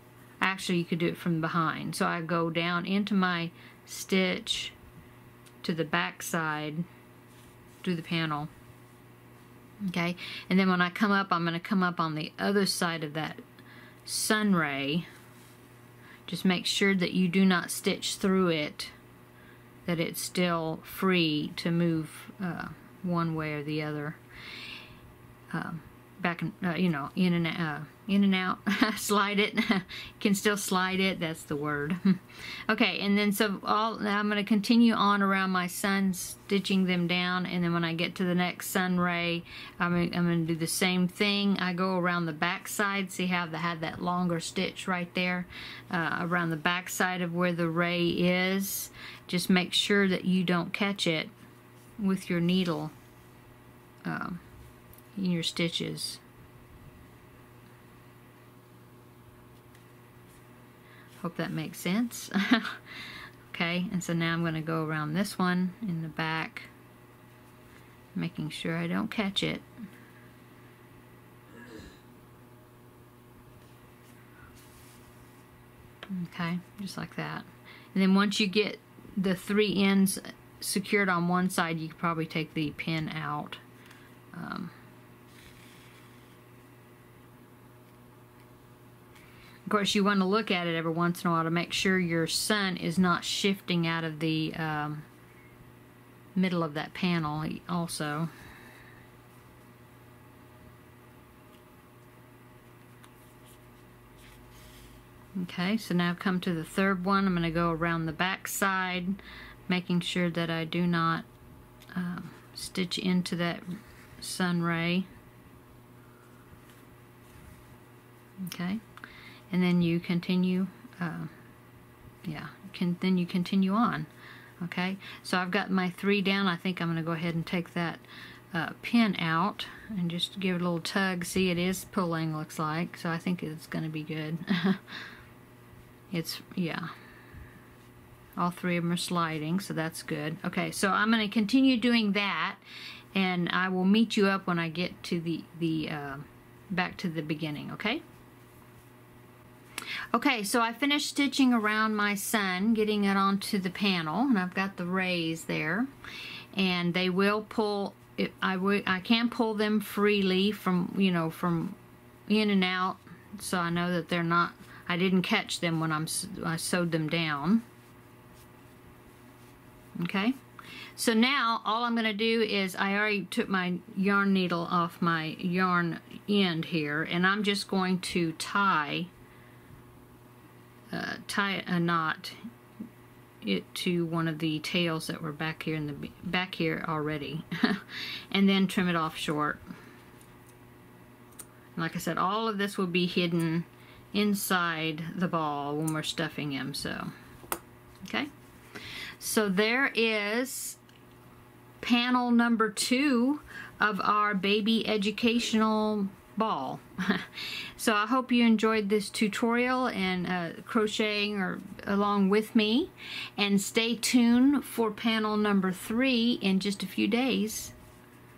Actually you could do it from behind. So I go down into my stitch to the back side through the panel okay? And then when I come up I'm going to come up on the other side of that sun ray just make sure that you do not stitch through it, that it's still free to move uh, one way or the other. Um, back and uh, you know in and uh, in and out slide it. Can still slide it that's the word. Okay and then so all I'm going to continue on around my sun stitching them down and then when I get to the next sun ray I'm, I'm going to do the same thing. I go around the back side see how I had that longer stitch right there uh, around the back side of where the ray is. Just make sure that you don't catch it with your needle um, in your stitches. Hope that makes sense. okay, and so now I'm going to go around this one in the back, making sure I don't catch it. Okay, just like that. And then once you get the three ends secured on one side, you could probably take the pin out. Um, course, you want to look at it every once in a while to make sure your sun is not shifting out of the um, middle of that panel also. Okay, so now I've come to the third one. I'm going to go around the back side, making sure that I do not uh, stitch into that sun ray. Okay and then you continue uh, yeah can then you continue on okay? So I've got my three down. I think I'm gonna go ahead and take that uh, pin out and just give it a little tug see it is pulling looks like. So I think it's gonna be good. It's yeah. All three of them are sliding so that's good. Okay so I'm going to continue doing that and I will meet you up when I get to the, the uh, back to the beginning, okay? Okay, so I finished stitching around my sun, getting it onto the panel, and I've got the rays there. And they will pull, it, I, I can pull them freely from, you know, from in and out, so I know that they're not, I didn't catch them when I'm, I sewed them down. Okay, so now all I'm going to do is I already took my yarn needle off my yarn end here, and I'm just going to tie uh, tie a knot it to one of the tails that were back here in the back here already and then trim it off short. Like I said all of this will be hidden inside the ball when we're stuffing him so okay? So there is panel number two of our baby educational ball. so I hope you enjoyed this tutorial and uh, crocheting or along with me and stay tuned for panel number three in just a few days.